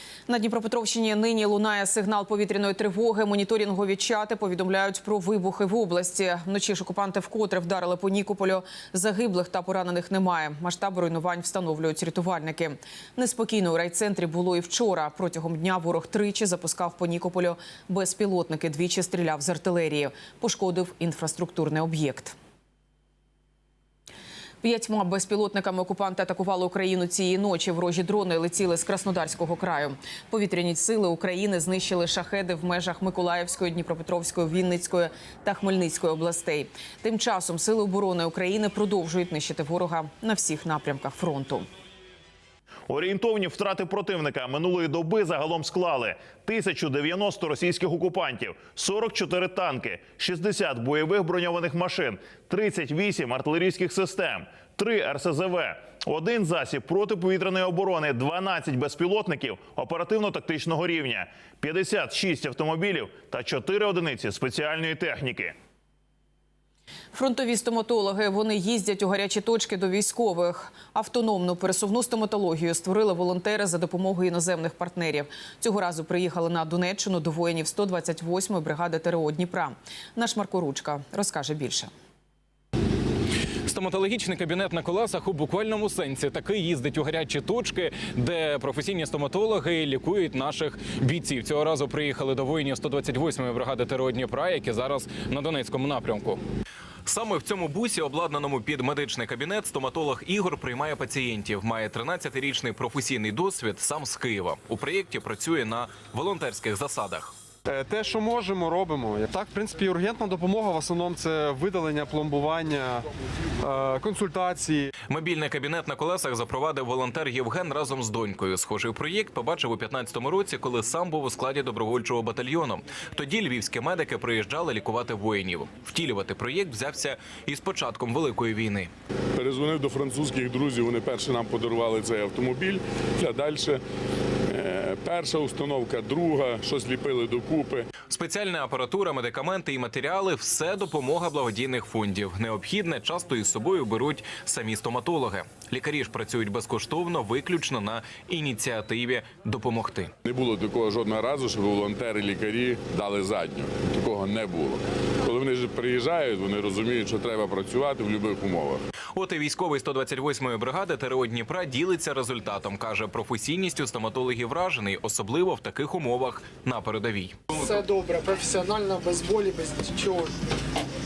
На Дніпропетровщині нині лунає сигнал повітряної тривоги. Моніторингові чати повідомляють про вибухи в області. Вночі ж окупанти вкотре вдарили по Нікополю. Загиблих та поранених немає. Масштаб руйнувань встановлюють рятувальники. Неспокійно у райцентрі було і вчора. Протягом дня ворог тричі запускав по Нікополю безпілотники. Двічі стріляв з артилерії. Пошкодив інфраструктурний об'єкт. П'ятьма безпілотниками окупанти атакували Україну цієї ночі. Ворожі дрони летіли з Краснодарського краю. Повітряні сили України знищили шахеди в межах Миколаївської, Дніпропетровської, Вінницької та Хмельницької областей. Тим часом сили оборони України продовжують нищити ворога на всіх напрямках фронту. Орієнтовні втрати противника минулої доби загалом склали 1090 російських окупантів, 44 танки, 60 бойових броньованих машин, 38 артилерійських систем, 3 РСЗВ, один засіб протиповітряної оборони, 12 безпілотників оперативно-тактичного рівня, 56 автомобілів та 4 одиниці спеціальної техніки. Фронтові стоматологи вони їздять у гарячі точки до військових. Автономну пересувну стоматологію створили волонтери за допомогою іноземних партнерів. Цього разу приїхали на Донеччину до воїнів 128-ї бригади ТРО Дніпра. Наш Марко Ручка розкаже більше. Стоматологічний кабінет на колесах у буквальному сенсі таки їздить у гарячі точки, де професійні стоматологи лікують наших бійців. Цього разу приїхали до воїнів 128-ї бригади ТРО Дніпра, які зараз на Донецькому напрямку. Саме в цьому бусі, обладнаному під медичний кабінет, стоматолог Ігор приймає пацієнтів. Має 13-річний професійний досвід сам з Києва. У проєкті працює на волонтерських засадах. Е, Те, що можемо, робимо. Так, в принципі, ургентна допомога в основному це видалення, пломбування, е, консультації. Мобільний кабінет на колесах запровадив волонтер Євген разом з донькою. Схожий проєкт побачив у 15-му році, коли сам був у складі добровольчого батальйону. Тоді львівські медики приїжджали лікувати воїнів. Втілювати проєкт взявся із початком великої війни. Перезвонив до французьких друзів. Вони перші нам подарували цей автомобіль. А далі перша установка, друга, щось ліпили докупи. Спеціальна апаратура, медикаменти і матеріали все допомога благодійних фондів. Необхідне часто із собою беруть самі стоматологи. Лікарі ж працюють безкоштовно, виключно на ініціативі допомогти. Не було такого жодного разу, щоб волонтери, лікарі дали задню. Такого не було. Коли вони приїжджають, вони розуміють, що треба працювати в будь-яких умовах. От і військовий 128-ї бригади ТРО Дніпра ділиться результатом. каже, професійністю стоматологів вражений, особливо в таких умовах на передовій. Все добре, професіонально, без болі, без нічого.